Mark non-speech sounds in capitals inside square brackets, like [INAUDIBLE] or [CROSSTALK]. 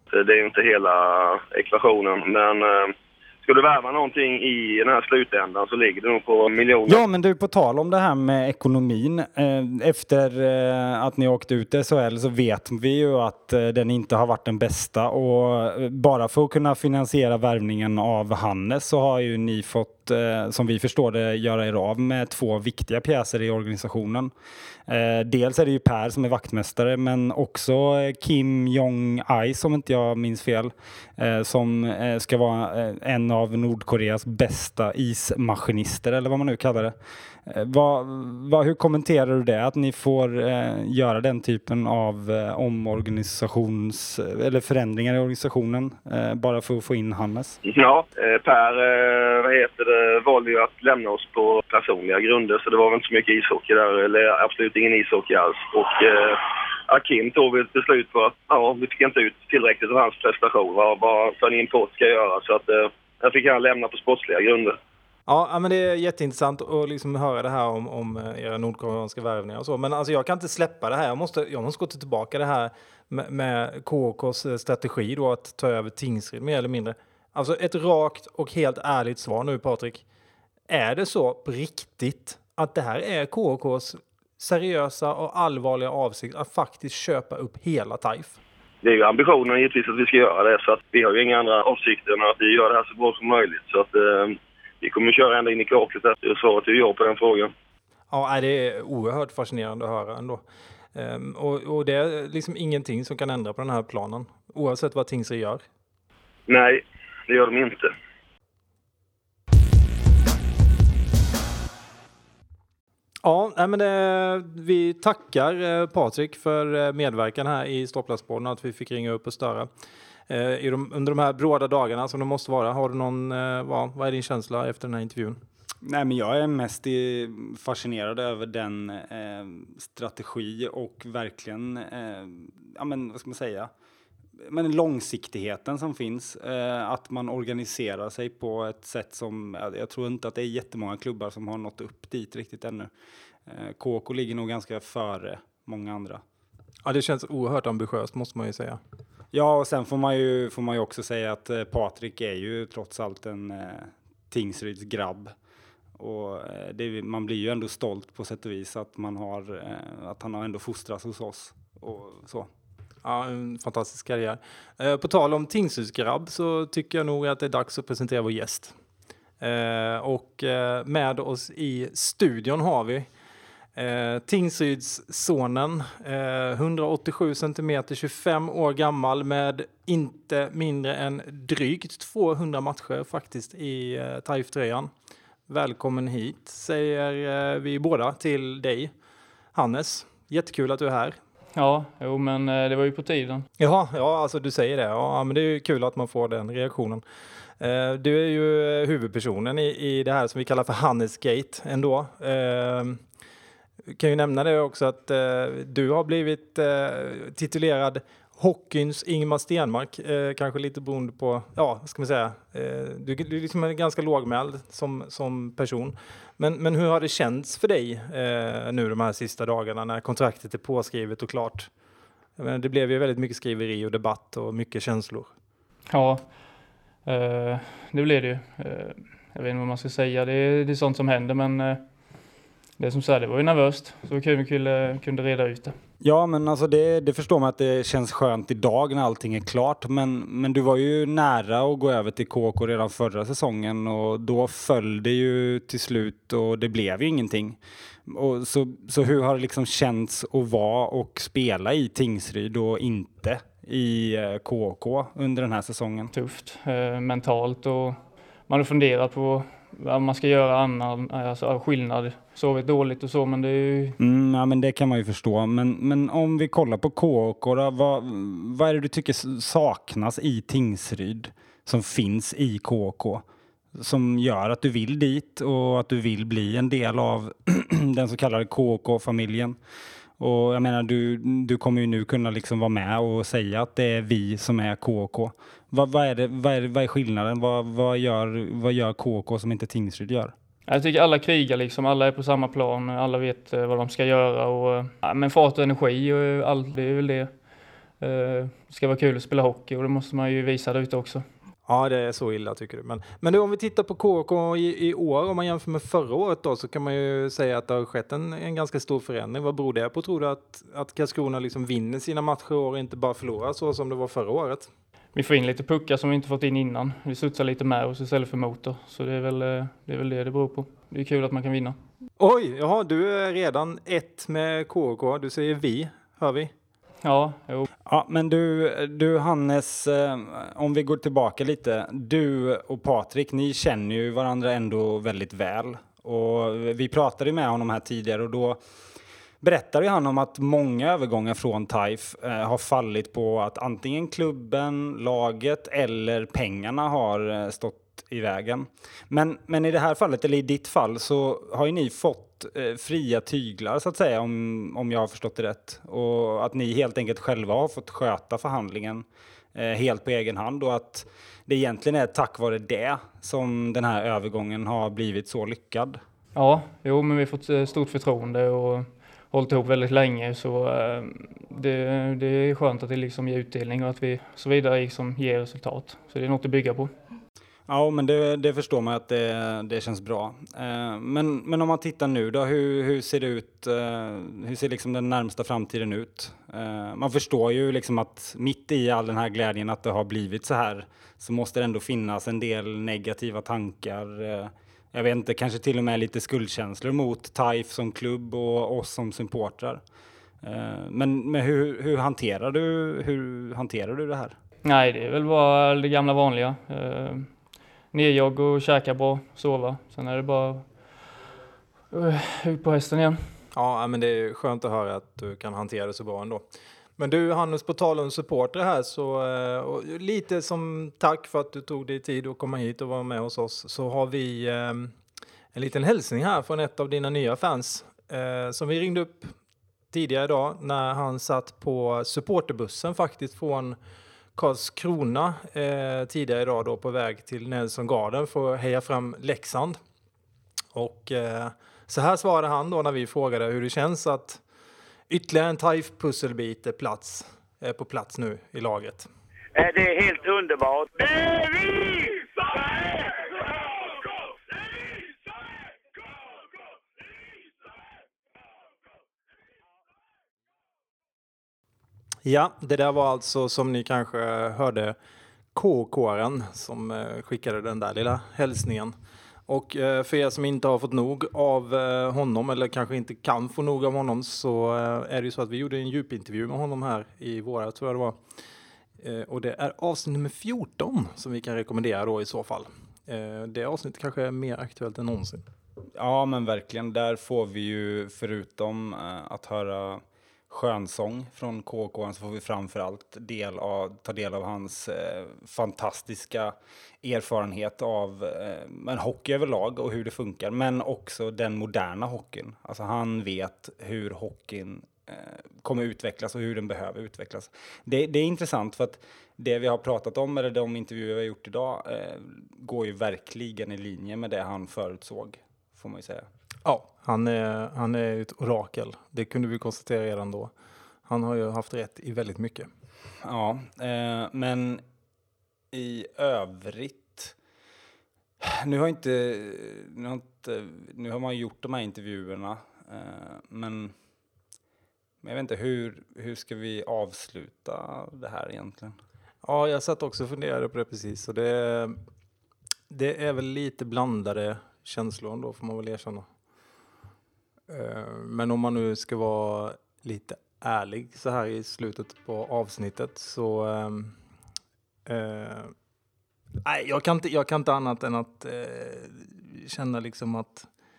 Det är ju inte hela ekvationen, men eh, Ska du värva någonting i den här slutändan så ligger det nog på miljoner. Ja, men du, på tal om det här med ekonomin. Eh, efter eh, att ni åkte ut i SHL så vet vi ju att eh, den inte har varit den bästa och bara för att kunna finansiera värvningen av Hannes så har ju ni fått som vi förstår det, göra er av med två viktiga pjäser i organisationen. dels är det ju Per som är vaktmästare, men också Kim Jong-Ai, som inte jag minns fel, som ska vara en av av Nordkoreas bästa ismaskinister eller vad man nu kallar det. Eh, vad, vad, hur kommenterar du det, att ni får eh, göra den typen av eh, omorganisations eller förändringar i organisationen eh, bara för att få in Hannes? Ja, eh, Per eh, vad heter det, valde ju att lämna oss på personliga grunder så det var väl inte så mycket ishockey där, eller absolut ingen ishockey alls. Och eh, Akim tog ett beslut på att ja, vi fick inte ut tillräckligt av hans prestation, vad, vad en import ska göra. Så att eh, där fick han lämna på sportsliga grunder. Ja, men det är jätteintressant att liksom höra det här om, om eh, era nordkoreanska värvningar och så. Men alltså, jag kan inte släppa det här. Jag måste, jag måste gå tillbaka det här med, med KKs eh, strategi då att ta över Tingsryd mer eller mindre. Alltså ett rakt och helt ärligt svar nu Patrik. Är det så på riktigt att det här är KKs seriösa och allvarliga avsikt att faktiskt köpa upp hela TAIF? Det är ju ambitionen givetvis att vi ska göra det. Så att vi har ju inga andra avsikter än att vi gör det här så bra som möjligt. Så att eh, vi kommer att köra ända in i kaklet. Svaret är ja på den frågan. Ja, det är oerhört fascinerande att höra ändå. Um, och, och, det är liksom ingenting som kan ändra på den här planen, oavsett vad Tingsryd gör? Nej, det gör de inte. Ja, men det, vi tackar eh, Patrik för eh, medverkan här i Stopplastpodden att vi fick ringa upp och störa. I de, under de här bråda dagarna som det måste vara, har du någon, vad, vad är din känsla efter den här intervjun? Nej, men jag är mest fascinerad över den eh, strategi och verkligen, eh, ja men vad ska man säga, men långsiktigheten som finns. Eh, att man organiserar sig på ett sätt som, jag tror inte att det är jättemånga klubbar som har nått upp dit riktigt ännu. Eh, KK ligger nog ganska före många andra. Ja, det känns oerhört ambitiöst måste man ju säga. Ja, och sen får man ju, får man ju också säga att eh, Patrik är ju trots allt en eh, Tingsryds grabb. Och eh, det, man blir ju ändå stolt på sätt och vis att, man har, eh, att han har ändå fostrats hos oss. Och så. Ja, en fantastisk karriär. Eh, på tal om Tingsrydsgrabb så tycker jag nog att det är dags att presentera vår gäst. Eh, och eh, med oss i studion har vi eh, Tingsrydssonen, eh, 187 centimeter, 25 år gammal med inte mindre än drygt 200 matcher faktiskt i eh, TAIF-tröjan. Välkommen hit säger eh, vi båda till dig, Hannes. Jättekul att du är här. Ja, jo, men eh, det var ju på tiden. Ja, ja, alltså du säger det. Ja, men det är ju kul att man får den reaktionen. Eh, du är ju eh, huvudpersonen i, i det här som vi kallar för Hannesgate ändå. Eh, kan ju nämna det också att eh, du har blivit eh, titulerad Hockeyns Ingmar Stenmark, eh, kanske lite beroende på, ja, ska man säga, eh, du, du liksom är ganska lågmäld som, som person. Men, men hur har det känts för dig eh, nu de här sista dagarna när kontraktet är påskrivet och klart? Jag menar, det blev ju väldigt mycket skriveri och debatt och mycket känslor. Ja, eh, det blev det ju. Eh, jag vet inte vad man ska säga. Det är, det är sånt som händer, men eh, det som sagt, det var ju nervöst. Så kul vi kunde, kunde reda ut det. Ja, men alltså det, det förstår man att det känns skönt idag när allting är klart. Men, men du var ju nära att gå över till KK redan förra säsongen och då föll det ju till slut och det blev ju ingenting. Och så, så hur har det liksom känts att vara och spela i Tingsryd och inte i eh, KK under den här säsongen? Tufft eh, mentalt och man har funderat på vad man ska göra annan, alltså skillnad. Sovit dåligt och så, men det är ju Mm, ja, men det kan man ju förstå. Men, men om vi kollar på KK, då, vad, vad är det du tycker saknas i Tingsryd som finns i KK? Som gör att du vill dit och att du vill bli en del av [CLEARS THROAT] den så kallade KK-familjen. Och jag menar, du, du kommer ju nu kunna liksom vara med och säga att det är vi som är KK. Vad, vad, är, det, vad, är, vad är skillnaden? Vad, vad, gör, vad gör KK som inte Tingsryd gör? Jag tycker alla krigar liksom, alla är på samma plan, alla vet eh, vad de ska göra och eh, ja, men fart och energi och allt, det är väl det. Eh, Det ska vara kul att spela hockey och det måste man ju visa där ute också. Ja, det är så illa tycker du. Men, men nu om vi tittar på KK i, i år, om man jämför med förra året då, så kan man ju säga att det har skett en, en ganska stor förändring. Vad beror det på? Tror du att, att Karlskrona liksom vinner sina matcher och inte bara förlorar så som det var förra året? Vi får in lite puckar som vi inte fått in innan. Vi studsar lite med oss istället för motor. Så det är väl eh, det, är väl det det beror på. Det är kul att man kan vinna. Oj, jaha, du är redan ett med KK. Du säger vi, hör vi? Ja, jo. Ja, men du, du Hannes, eh, om vi går tillbaka lite. Du och Patrik, ni känner ju varandra ändå väldigt väl. Och vi pratade med honom här tidigare och då berättar ju han om att många övergångar från TAIF eh, har fallit på att antingen klubben, laget eller pengarna har eh, stått i vägen. Men, men i det här fallet, eller i ditt fall, så har ju ni fått eh, fria tyglar så att säga, om, om jag har förstått det rätt. Och att ni helt enkelt själva har fått sköta förhandlingen eh, helt på egen hand och att det egentligen är tack vare det som den här övergången har blivit så lyckad. Ja, jo, men vi har fått eh, stort förtroende och hållit ihop väldigt länge så eh, det, det är skönt att det liksom ger utdelning och att vi så vidare liksom ger resultat. Så det är något att bygga på. Ja, men det, det förstår man att det, det känns bra. Eh, men, men om man tittar nu då, hur, hur ser det ut? Eh, hur ser liksom den närmsta framtiden ut? Eh, man förstår ju liksom att mitt i all den här glädjen att det har blivit så här så måste det ändå finnas en del negativa tankar. Eh, jag vet inte, kanske till och med lite skuldkänslor mot TAIF som klubb och oss som supportrar. Eh, men men hur, hur, hanterar du, hur hanterar du det här? Nej, det är väl bara det gamla vanliga. Eh, nerjogg och käka bra, sova. Sen är det bara eh, ut på hästen igen. Ja, men det är skönt att höra att du kan hantera det så bra ändå. Men du Hannes, på tal om supportrar här så eh, och lite som tack för att du tog dig tid att komma hit och vara med hos oss så har vi eh, en liten hälsning här från ett av dina nya fans eh, som vi ringde upp tidigare idag när han satt på supporterbussen faktiskt från Karlskrona eh, tidigare idag då på väg till Nelson Garden för att heja fram Leksand. Och eh, Så här svarade han då när vi frågade hur det känns att ytterligare en TIFE-pusselbit är, plats, är på plats nu i laget. Det är helt underbart. Ja, det där var alltså som ni kanske hörde KK-aren som eh, skickade den där lilla hälsningen. Och eh, för er som inte har fått nog av eh, honom eller kanske inte kan få nog av honom så eh, är det ju så att vi gjorde en djupintervju med honom här i våra, tror jag det var. Och det är avsnitt nummer 14 som vi kan rekommendera då i så fall. Det avsnittet kanske är mer aktuellt än någonsin. Ja, men verkligen. Där får vi ju förutom att höra skönsång från KK så får vi framförallt del av, ta del av hans eh, fantastiska erfarenhet av eh, men hockey överlag och hur det funkar, men också den moderna hockeyn. Alltså han vet hur hockeyn eh, kommer utvecklas och hur den behöver utvecklas. Det, det är intressant för att det vi har pratat om, eller de intervjuer vi har gjort idag, eh, går ju verkligen i linje med det han förutsåg, får man ju säga. Ja, han är, han är ett orakel. Det kunde vi konstatera redan då. Han har ju haft rätt i väldigt mycket. Ja, eh, men i övrigt. Nu har inte, nu har inte, nu har man gjort de här intervjuerna, eh, men, men jag vet inte hur, hur ska vi avsluta det här egentligen? Ja, jag satt också och funderade på det precis. Och det, det är väl lite blandade känslor ändå, får man väl erkänna. Eh, men om man nu ska vara lite ärlig så här i slutet på avsnittet så... Ehm, eh, nej, jag kan, inte, jag kan inte annat än att eh, känna liksom att